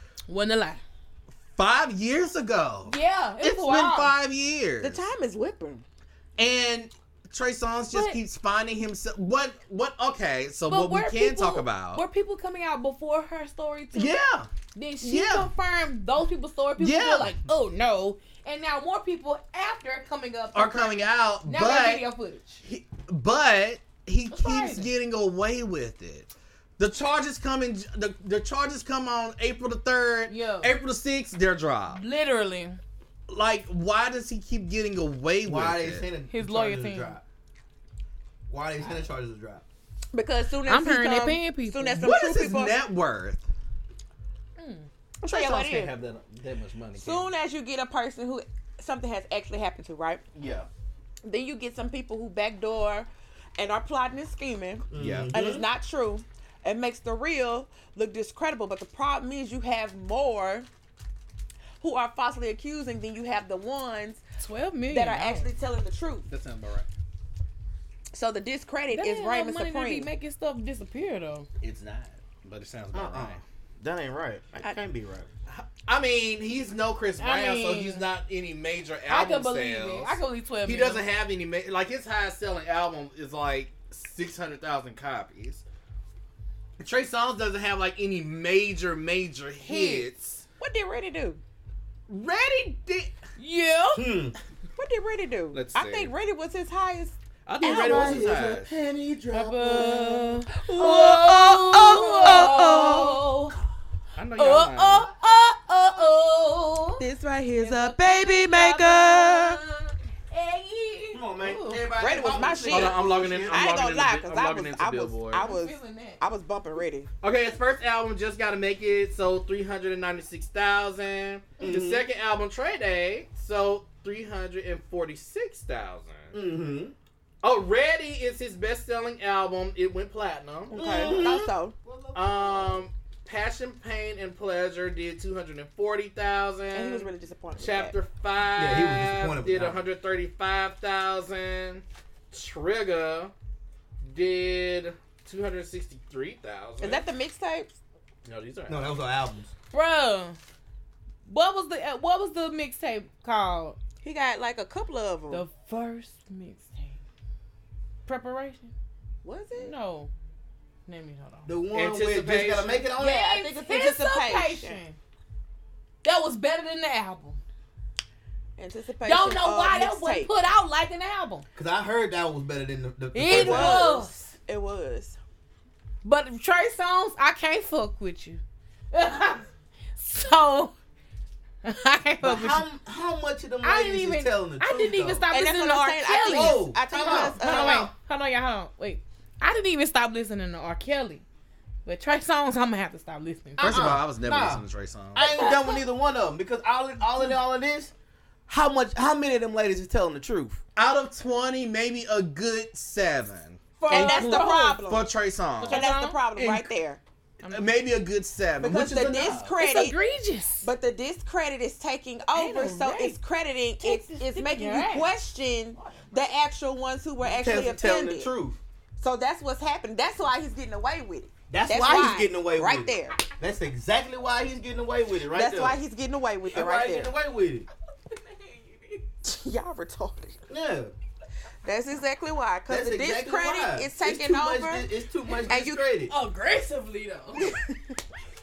Wasn't a lie. five years ago. Yeah, it It's was been a while. five years. The time is whipping. and Trey Songz just But- keeps finding himself. What? What? Okay, so But what we were can people- talk about? were people coming out before her story too? yeah, Then she Yeah. confirmed those people's story. People Yeah. were like, oh no. And now more people after coming up are coming out, Now that video but footage. he, but he keeps crazy. getting away with it. The charges come in. The, the charges come on April the third. Yeah. April the sixth, they're dropped. Literally. Like, why does he keep getting away Why they with it? sending His charges lawyer to team. drop? Why they sending charges to drop? Because soon as I'm he hearing they come- paying people. Soon as some What true is his people, net worth? Trey Yeah, what Songz it can't is. have that, that much money. can soon as you get a person who something has actually happened to, right? he? Yeah. Then you get some people who backdoor and are plotting and scheming. Yeah. Mm-hmm. and it's not true. It makes the real look discredible. But the problem is you have more who are falsely accusing than you have the ones 12 million. that are actually telling the truth. That sounds about right. So the discredit That is ain't reigning no money to be supreme. making stuff disappear though. It's not, but it sounds about Uh-uh. right. That ain't right. It can't be right. I mean, he's no Chris Brown, I so mean, he's not any major I can album believe sales. it. I can believe 12 he million. doesn't have any ma- like his highest selling album is like six hundred thousand copies. Trey Songz doesn't have like any major major hits. What did Reddy do? Ready? Di- Yeah. What did Reddy do? Hmm. Let's I see. think Reddy was his highest. I think Ready was his highest. penny drop. oh, oh, oh, I know oh, y'all. lying. oh, oh, oh, oh. This right here's a baby maker. Hey. Come on, man. Ooh. Everybody Reddy was I'm my listening. shit. Hold on, I'm logging in. I'm I ain't logging gonna lie, into, cause I'm I logging was, into I was, Billboard. I was, Feeling that. I was bumping Reddy. Okay, his first album just gotta make it, so three hundred and ninety-six thousand. The second album, Trade Day, so three hundred and forty-six thousand. Mm-hmm. Oh, Ready is his best-selling album. It went platinum. Okay, also, Mm-hmm. Um, Passion, Pain, and Pleasure did two hundred and forty and Mm-hmm. he was thousand. really disappointed. with that. Chapter Five Yeah, he was disappointed with did that one one. hundred thirty-five thousand. Trigger did two hundred sixty-three thousand. Is that the mixtapes? no? These are No, that was our albums. Bruh. What was the uh, what was the mixtape called? He got like a couple of them. The first mixtape. Preparation? was it? No. Name me, hold on. The one with just Anticipation. gotta make it on Yeah, it. I think it's anticipation. That was better than the album. Anticipation. Don't know of why that was mixtape. put out like an album. Cause I heard that one was better than the, the, the It first one. was. It was. But Trey Songz, I can't fuck with you. so I can't But fuck with you. how, how much of them I didn't ladies even. is telling the I truth? didn't even though? stop And that's listening what to R. I'm saying. I Kelly. think it's- Oh, I think time out. that's. Hold on, uh, wait. Hold on, y'all. Hold on. Wait. I didn't even stop listening to R. Kelly. But Trey Songs, I'm gonna have to stop listening. First of Uh-uh. all, I was never Nah. listening to Trey Songz. I ain't done with neither one of them because all all in all of this, how much how many of them ladies is telling the truth? Out of twenty, maybe a good seven And that's the problem. for Trey Songz. And that's the problem In- right there. Maybe a good seven, Because which the is enough. It's discredit egregious. But the discredit is taking Ain't no over, so right. it's crediting, Kick it's the it's stick making in you your ass. question the actual ones who were actually Telling, telling the offended. truth. So that's what's happening. That's why he's getting away with it. That's, That's why, why. he's getting away Right with it. there. That's exactly why he's getting away with it right that's there. why he's getting away with it That's why right he's there. getting away with it. Y'all retarded. Yeah. That's exactly why. Because That's the exactly discredit why. is it's taking too over. Much, it's too much And you- Oh. discredit. Oh, Aggressively though.